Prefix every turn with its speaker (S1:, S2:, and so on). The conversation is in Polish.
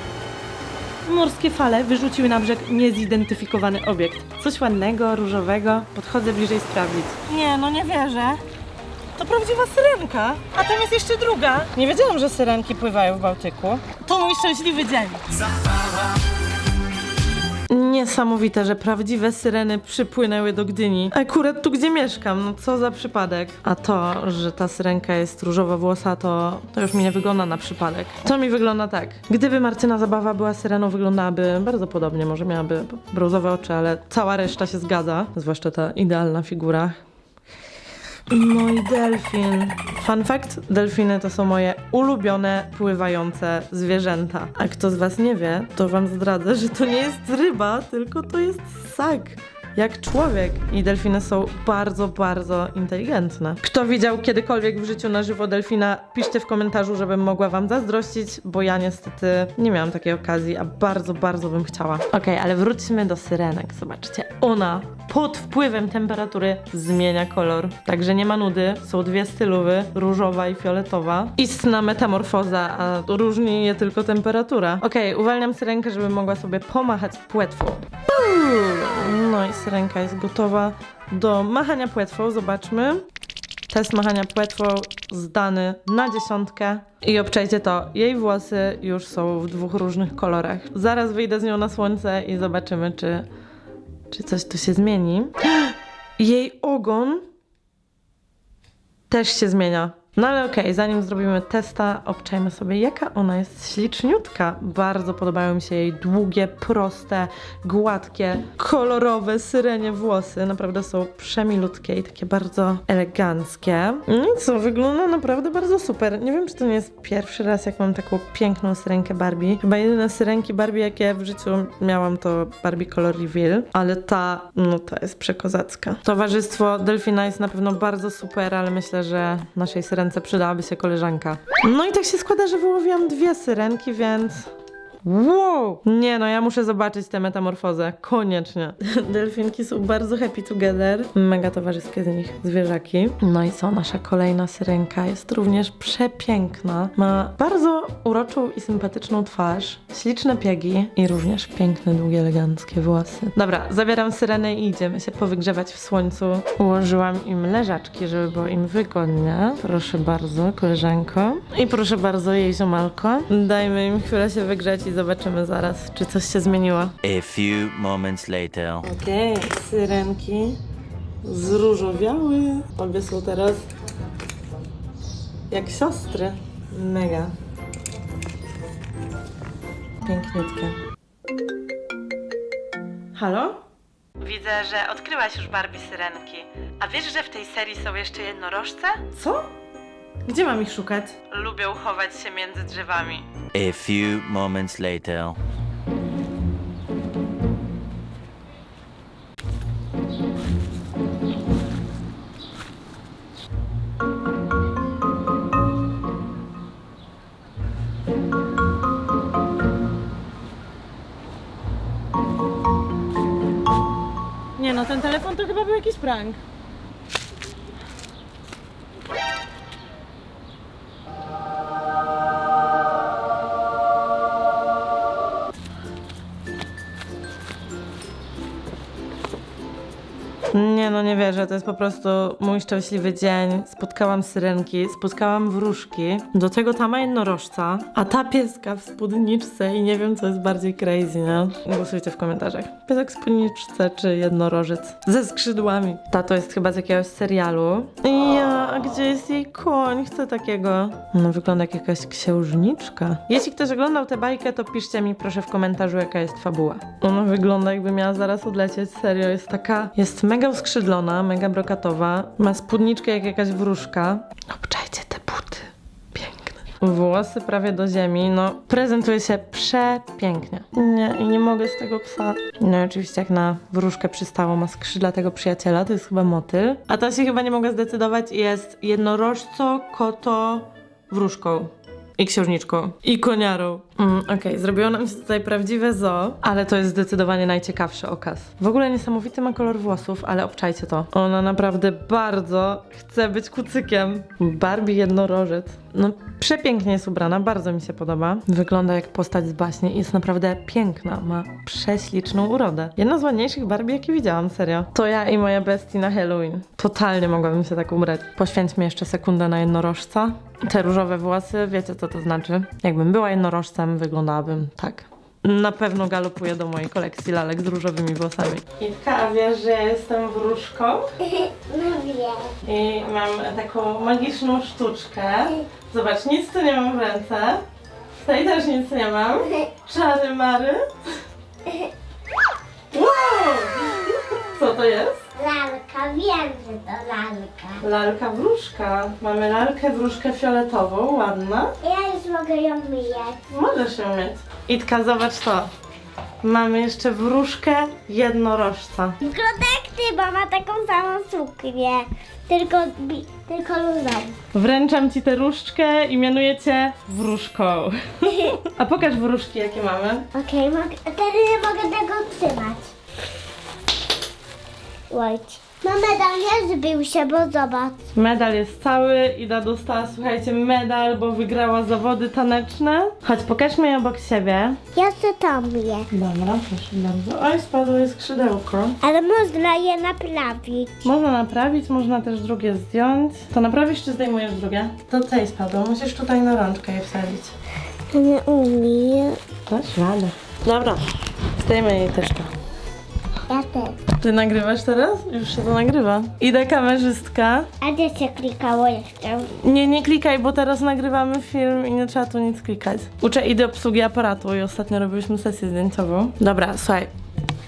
S1: Morskie fale wyrzuciły na brzeg niezidentyfikowany obiekt. Coś ładnego, różowego. Podchodzę bliżej sprawdzić. Nie, no nie wierzę. To prawdziwa syrenka. A tam jest jeszcze druga. Nie wiedziałam, że syrenki pływają w Bałtyku. To mój szczęśliwy dzień. Niesamowite, że prawdziwe syreny przypłynęły do Gdyni. Akurat tu, gdzie mieszkam, no co za przypadek. A to, że ta syrenka jest różowa włosa, to, to już mi nie wygląda na przypadek. To mi wygląda tak. Gdyby Martyna Zabawa była syreną, wyglądałaby bardzo podobnie. Może miałaby brązowe oczy, ale cała reszta się zgadza. Zwłaszcza ta idealna figura. I delfin. Fun fact, delfiny to są moje ulubione pływające zwierzęta. A kto z was nie wie, to wam zdradzę, że to nie jest ryba, tylko to jest ssak. Jak człowiek. I delfiny są bardzo, bardzo inteligentne. Kto widział kiedykolwiek w życiu na żywo delfina, piszcie w komentarzu, żebym mogła wam zazdrościć, bo ja niestety nie miałam takiej okazji, a bardzo, bardzo bym chciała. Okej, ale wróćmy do syrenek. Zobaczcie, ona pod wpływem temperatury zmienia kolor. Także nie ma nudy. Są dwie stylowy, różowa i fioletowa. Istna metamorfoza, a różni je tylko temperatura. Okej, uwalniam syrenkę, żeby mogła sobie pomachać płetwą. Uuu, No syrenka jest gotowa do machania płetwą. Zobaczmy. Test machania płetwą zdany na dziesiątkę. I obczajcie to, jej włosy już są w dwóch różnych kolorach. Zaraz wyjdę z nią na słońce i zobaczymy, czy, czy coś tu się zmieni. Jej ogon też się zmienia. No ale okej, zanim zrobimy testa, obczajmy sobie, jaka ona jest śliczniutka. Bardzo podobają mi się jej długie, proste, gładkie, kolorowe, syrenie włosy. Naprawdę są przemilutkie i takie bardzo eleganckie. No co, wygląda naprawdę bardzo super. Nie wiem, czy to nie jest pierwszy raz, jak mam taką piękną syrenkę Barbie. Chyba jedyne syrenki Barbie, jakie w życiu miałam, to Barbie Color Reveal, ale ta, no ta jest przekozacka. Towarzystwo Delfina jest na pewno bardzo super, ale myślę, że naszej przydałaby się koleżanka. No i tak się składa, że wyłowiłam dwie syrenki, więc... Wow! Nie no, ja muszę zobaczyć tę metamorfozę. Koniecznie. Delfinki są bardzo happy together. Mega towarzyskie z nich zwierzaki. No i co? Nasza kolejna syrenka jest również przepiękna. Ma bardzo uroczą i sympatyczną twarz, śliczne piegi i również piękne, długie, eleganckie włosy. Dobra, zabieram syrenę i idziemy się powygrzewać w słońcu. Ułożyłam im leżaczki, żeby było im wygodnie. Proszę bardzo, koleżanko. I proszę bardzo, jej ziomalko. Dajmy im chwilę się wygrzać i zobaczymy zaraz, czy coś się zmieniło.
S2: A few moments later.
S1: Okej, syrenki zróżowiały. Obie są teraz jak siostry. Mega. Piękniutkie. Halo? Widzę, że odkryłaś już Barbie syrenki. A wiesz, że w tej serii są jeszcze jednorożce? Co? Gdzie mam ich szukać? Lubią chować się między drzewami.
S2: A few moments later.
S1: Nie no, ten telefon to chyba był jakiś prank. No, nie wierzę, to jest po prostu mój szczęśliwy dzień. Spotkałam syrenki, spotkałam wróżki, do tego ta ma jednorożca, a ta pieska w spódniczce i nie wiem, co jest bardziej crazy, nie? Głosujcie w komentarzach. Piesek spódniczce czy jednorożec ze skrzydłami. Ta to jest chyba z jakiegoś serialu. Ja, a gdzie jest jej koń? Chcę takiego. No wygląda jak jakaś księżniczka. Jeśli ktoś oglądał tę bajkę, to piszcie mi proszę w komentarzu, jaka jest fabuła. Ona wygląda jakby miała zaraz odlecieć, serio, jest taka, jest mega uskrzydlona, mega brokatowa, ma spódniczkę jak jakaś wróżka. Obczajcie. Włosy prawie do ziemi, no prezentuje się przepięknie. Nie, i nie mogę z tego psa. No i oczywiście jak na wróżkę przystało, ma skrzydlatego przyjaciela, to jest chyba motyl. A ta się chyba nie mogę zdecydować jest jednorożco, koto, wróżką. I księżniczką. I koniarą. Mm, Okej, zrobiło nam się tutaj prawdziwe zoo, ale to jest zdecydowanie najciekawszy okaz. W ogóle niesamowity ma kolor włosów, ale obczajcie to. Ona naprawdę bardzo chce być kucykiem. Barbie jednorożec. No, przepięknie jest ubrana, bardzo mi się podoba. Wygląda jak postać z baśni i jest naprawdę piękna. Ma prześliczną urodę. Jedna z ładniejszych Barbie, jakie widziałam, serio. To ja i moja bestii na Halloween. Totalnie mogłabym się tak ubrać. Poświęćmy jeszcze sekundę na jednorożca. Te różowe włosy, wiecie co to znaczy? Jakbym była jednorożcem, wyglądałabym tak. Na pewno galopuję do mojej kolekcji lalek z różowymi włosami. Iwka, a wiesz, że ja jestem wróżką?
S3: No wiem.
S1: I mam taką magiczną sztuczkę. Zobacz, nic tu nie mam w ręce. Tutaj też nic nie mam. Czary mary. Wow! Co to jest?
S3: Lalka, wiem, że to lalka.
S1: Lalka wróżka. Mamy lalkę wróżkę fioletową, ładna.
S3: Ja mogę ją myjeć.
S1: Możesz ją mieć. Itka, zobacz to. Mamy jeszcze wróżkę jednorożca.
S3: Wygląda jak ty, bo ma taką samą suknię. Tylko, bi- tylko luzową.
S1: Wręczam ci tę różdżkę i mianuję cię wróżką. A pokaż wróżki, jakie mamy.
S3: Okej, wtedy nie mogę tego trzymać. Łojcz. No medal nie zbił się, bo zobacz.
S1: Medal jest cały. Ida dostała, słuchajcie, medal, bo wygrała zawody taneczne. Chodź, pokażmy je obok siebie.
S3: Ja se tam je.
S1: Dobra, proszę bardzo. Oj, spadło jej skrzydełko.
S3: Ale można je naprawić.
S1: Można naprawić, można też drugie zdjąć. To naprawisz, czy zdejmujesz drugie? To tej spadło. Musisz tutaj na rączkę je wsadzić.
S3: To nie umiem.
S1: Dasz radę. Dobra, zdejmę jej też to. Ty nagrywasz teraz? Już się to nagrywa. Idę kamerzystka.
S3: A gdzie się klikało jeszcze?
S1: Nie, nie klikaj, bo teraz nagrywamy film i nie trzeba tu nic klikać. Uczę Idy obsługi aparatu i ostatnio robiliśmy sesję zdjęciową. Dobra, słuchaj.